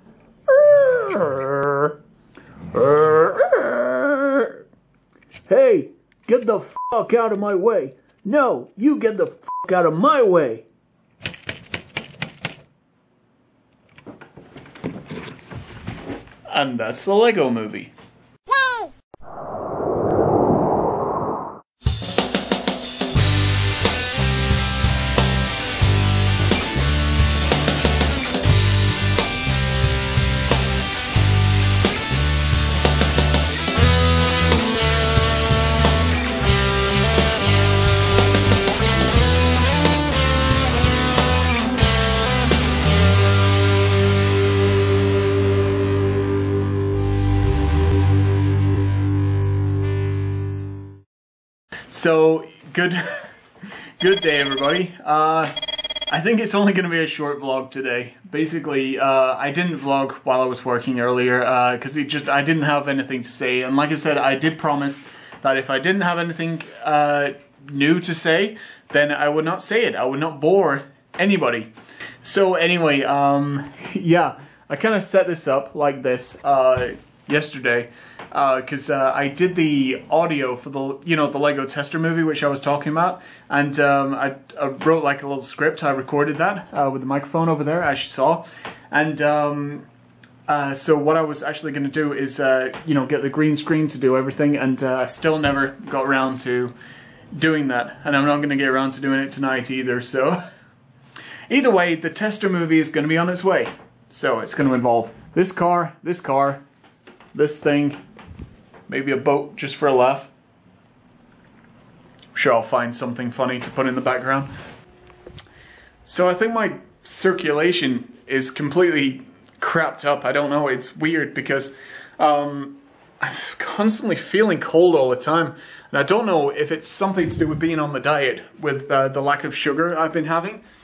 Hey, get the fuck out of my way. No, you get the fuck out of my way. And that's the Lego movie. So good, good day, everybody. Uh, I think it's only going to be a short vlog today. Basically, uh, I didn't vlog while I was working earlier because it just I didn't have anything to say. And like I said, I did promise that if I didn't have anything uh, new to say, then I would not say it. I would not bore anybody. So anyway, um, yeah, I kind of set this up like this uh, yesterday because uh, uh, I did the audio for the you know the Lego Tester movie which I was talking about, and um, I, I, wrote like a little script. I recorded that uh, with the microphone over there, as you saw, and. Um, uh, so what I was actually going to do is, uh, you know, get the green screen to do everything, and uh, I still never got around to doing that, and I'm not going to get around to doing it tonight either. So, either way, the tester movie is going to be on its way. So it's going to involve this car, this car, this thing, maybe a boat just for a laugh. I'm sure I'll find something funny to put in the background. So I think my circulation is completely crapped up. I don't know, it's weird because um, I'm constantly feeling cold all the time. And I don't know if it's something to do with being on the diet, with uh, the lack of sugar I've been having.